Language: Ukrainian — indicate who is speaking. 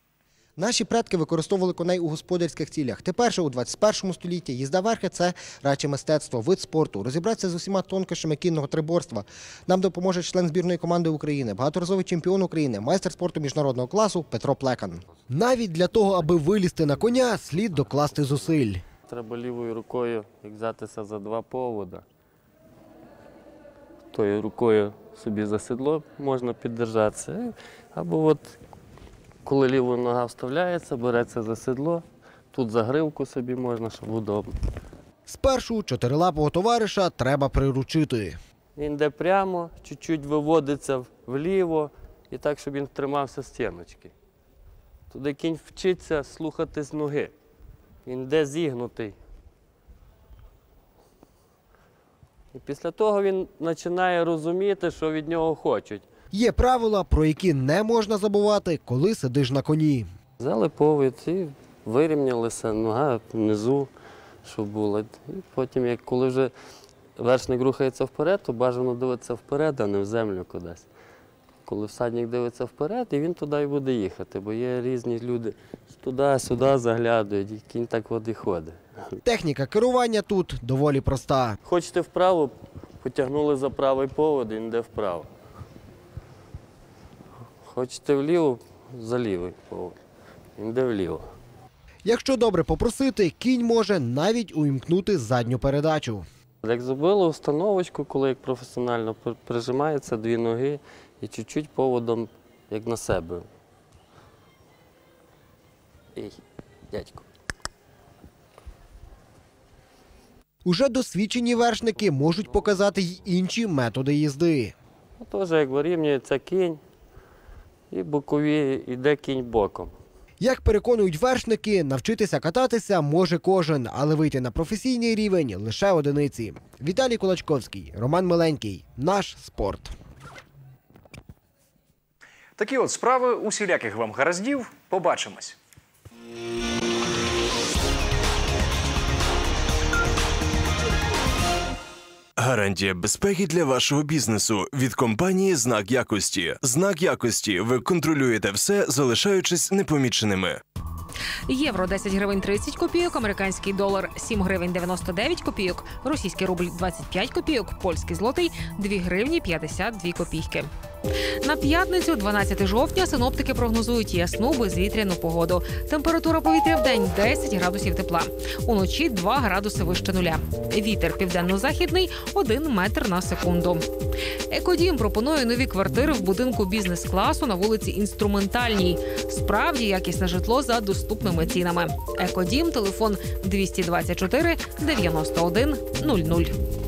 Speaker 1: Наші предки використовували коней у господарських цілях. Тепер же у 21 столітті їзда верхи – це радше мистецтво, вид спорту. Розібратися з усіма тонкощами кінного триборства. Нам допоможе член збірної команди України, багаторазовий чемпіон України, майстер спорту міжнародного класу Петро Плекан. Навіть для того, аби вилізти на коня, слід докласти зусиль.
Speaker 2: Треба лівою рукою як взятися за два повода. Тою рукою собі за седло можна піддержатися. Або от коли ліва нога вставляється, береться за седло, тут за гривку собі можна, щоб удобно.
Speaker 1: Спершу чотирилапого товариша треба приручити.
Speaker 2: Він йде прямо, чуть-чуть виводиться вліво і так, щоб він тримався стіночки. Туди кінь вчиться слухати з ноги. Він йде зігнутий. І після того він починає розуміти, що від нього хочуть.
Speaker 1: Є правила, про які не можна забувати, коли сидиш на коні.
Speaker 2: Взяли повід і вирівнялися, нога внизу, щоб була. І потім, як коли вже вершник рухається вперед, то бажано дивитися вперед, а не в землю кудись. Коли всадник дивиться вперед, і він туди і буде їхати, бо є різні люди, туди-сюди заглядають, і кінь так от і ходить.
Speaker 1: Техніка керування тут доволі проста.
Speaker 2: Хочете вправо, потягнули за правий повод, він йде вправо. Хочете вліво, за лівий повод. Він йде вліво.
Speaker 1: Якщо добре попросити, кінь може навіть увімкнути задню передачу.
Speaker 2: Як зробили установочку, коли як професіонально при- прижимаються дві ноги і чуть-чуть поводом як на себе. Ей, дядько.
Speaker 1: Уже досвідчені вершники можуть показати й інші методи їзди.
Speaker 2: Ну, Теж як вирівнюється кінь, і бокові йде кінь боком.
Speaker 1: Як переконують вершники, навчитися кататися може кожен, але вийти на професійний рівень лише одиниці. Віталій Кулачковський, Роман Миленький. Наш спорт.
Speaker 3: Такі от справи усіляких вам гараздів. Побачимось.
Speaker 4: Гарантія безпеки для вашого бізнесу від компанії Знак якості. Знак якості. Ви контролюєте все, залишаючись непоміченими.
Speaker 5: Євро 10 гривень 30 копійок, американський долар 7 гривень 99 копійок, російський рубль 25 копійок, польський злотий 2 гривні 52 копійки. На п'ятницю, 12 жовтня, синоптики прогнозують ясну безвітряну погоду. Температура повітря в день 10 градусів тепла. Уночі 2 градуси вище нуля. Вітер південно-західний 1 метр на секунду. Екодім пропонує нові квартири в будинку бізнес-класу на вулиці Інструментальній. Справді якісне житло за доступними цінами. Екодім, телефон 224 91 00.